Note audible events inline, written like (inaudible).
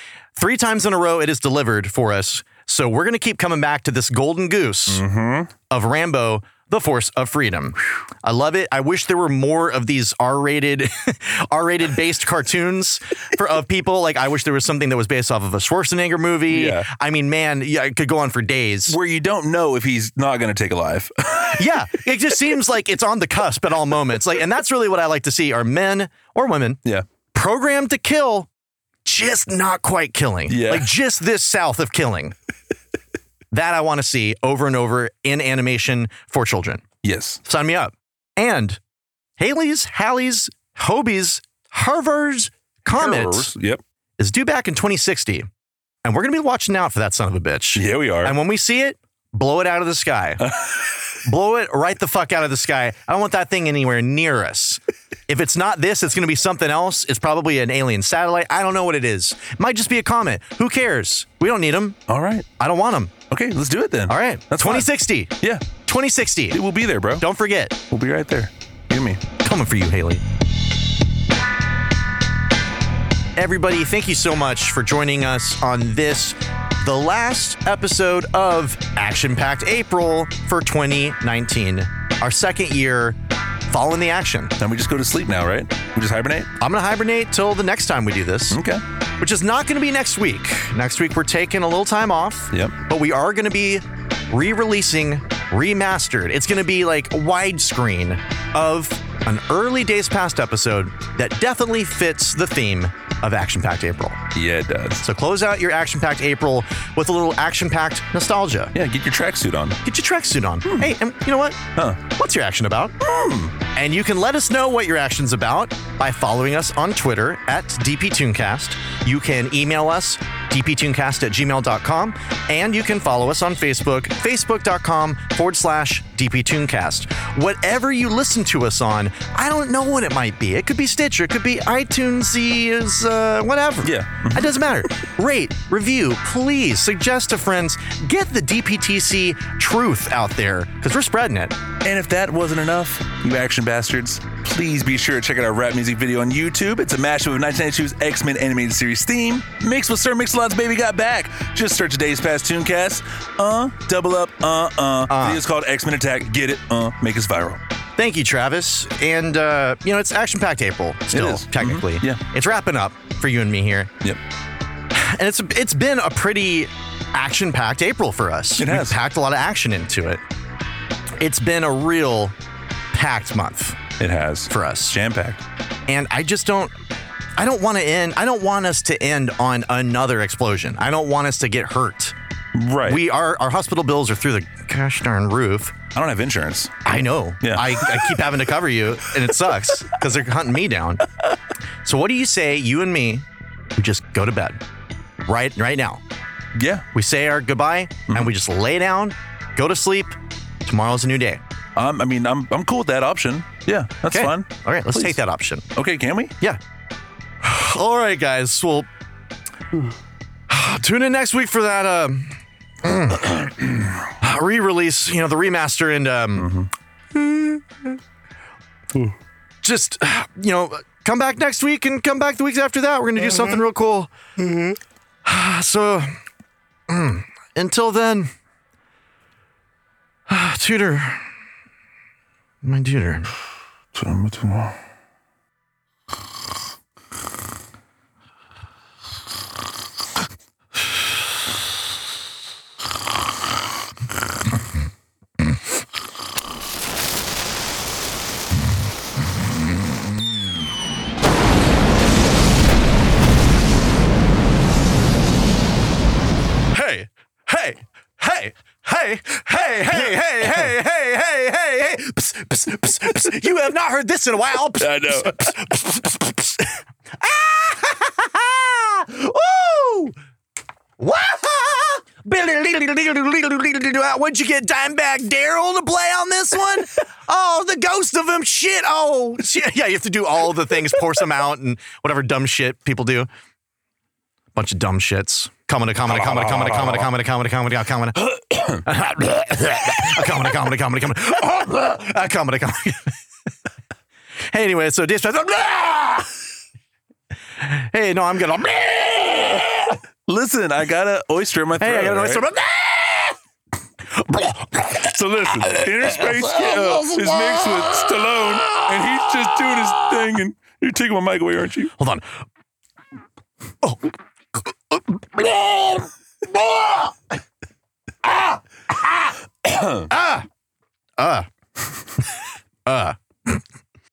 Three times in a row, it is delivered for us. So we're going to keep coming back to this golden goose of Rambo, the Force of Freedom. I love it. I wish there were more of these R-rated, (laughs) R-rated based cartoons for of people. Like I wish there was something that was based off of a Schwarzenegger movie. Yeah. I mean, man, yeah, it could go on for days. Where you don't know if he's not going to take (laughs) alive. yeah, it just seems like it's on the cusp at all moments. Like, and that's really what I like to see: are men or women yeah. programmed to kill, just not quite killing. Yeah. Like just this south of killing. that I want to see over and over in animation for children. Yes. Sign me up. And Haley's, Halley's, Hobie's, Harvard's Comets Errors. Yep. is due back in 2060. And we're going to be watching out for that son of a bitch. Yeah, we are. And when we see it, blow it out of (laughs) the sky. blow it right the fuck out of the sky. I don't want that thing anywhere near us. If it's not this, it's going to be something else. It's probably an alien satellite. I don't know what it is. It might just be a comet. Who cares? We don't need them. All right. I don't want them. Okay, let's do it then. All right. That's fine. 2060. Yeah. 2060. We'll be there, bro. Don't forget. We'll be right there. You and me. Coming for you, Haley. Everybody, thank you so much for joining us on this, the last episode of Action Packed April for 2019, our second year following the action. Then we just go to sleep now, right? We just hibernate? I'm going to hibernate till the next time we do this Okay. which is not going to be next week. Next week, we're taking a little time off. Yep. But we are going to be re releasing, remastered. It's going to be like widescreen of an early Days Past episode that definitely fits the theme of Action Packed April. Yeah, it does. So close out your action packed April with a little action packed nostalgia. Yeah, get your tracksuit on. Get your tracksuit on. Hey, and you know what? Huh. What's your action about? Hmm. And you can let us know what your action's about by following us on Twitter at DPTuneCast. You can email us, dptunecast at gmail.com, and you can follow us on Facebook, facebook.com forward slash DPTuneCast. Whatever you listen to us on, I don't know what it might be. It could be Stitcher, it could be iTunes, is uh, whatever. Yeah. It doesn't matter. Rate, review, please suggest to friends. Get the DPTC truth out there because we're spreading it. And if that wasn't enough, you action bastards, please be sure to check out our rap music video on YouTube. It's a mashup of 1992's X Men animated series theme, mixed with Sir Mix-a-Lot's Baby Got Back. Just search today's past Tooncast. Uh, double up, uh, uh. uh. Video's called X Men Attack. Get it, uh, make us viral. Thank you, Travis. And, uh, you know, it's action packed April still, is. Mhm. technically. Yeah. It's wrapping up for you and me here. Yep. And it's it's been a pretty action packed April for us. It has. We've packed a lot of action into it. It's been a real packed month It has. for us. Jam packed. and I just don't. I don't want to end. I don't want us to end on another explosion. I don't want us to get hurt. Right. We are our hospital bills are through the gosh darn roof. I don't have insurance. I know. Yeah. I, I keep having to cover you, and it sucks because they're hunting me down. So what do you say, you and me, we just go to bed right right now? Yeah. We say our goodbye, Mm-hmm. and we just lay down, go to sleep. Tomorrow's a new day. Um, I mean, I'm, I'm cool with that option. Yeah, that's Okay? fun. All right, let's Please. take that option. Okay, can we? Yeah. All right, guys. Well, (sighs) tune in next week for that um, (clears throat) re-release. You know, the remaster and um, just you know, come back next week and come back the weeks after that. We're gonna do something real cool. (sighs) So, mm, until then, (sighs) tutor, my tutor. hey, hey, hey, hey, hey, hey, hey, hey, hey, hey, hey, hey. Psst, psst, psst, psst. You have not heard this in a while. Psst, I know. psst, psst, psst, psst, psst. (laughs) Ah! Woo! Wah! What'd you get Dimebag Daryl to play on this one? Oh, the ghost of him. Shit. Oh, shit. Yeah, you have to do all the things, pour some out, and whatever dumb shit people do bunch of dumb shits. Comedy, comedy, comedy, comedy, comedy, comedy, comedy, comedy, comedy, comedy, comedy, comedy, comedy, Uh, comedy, comedy. Hey, anyway, so dispatch. Hey, no, I'm gonna. Hey, Listen, I got an oyster in my throat. I got an right? oyster. So listen, Interspace uh, is mixed with Stallone, and he's just doing his thing, and you're taking my mic away, aren't you? Hold on.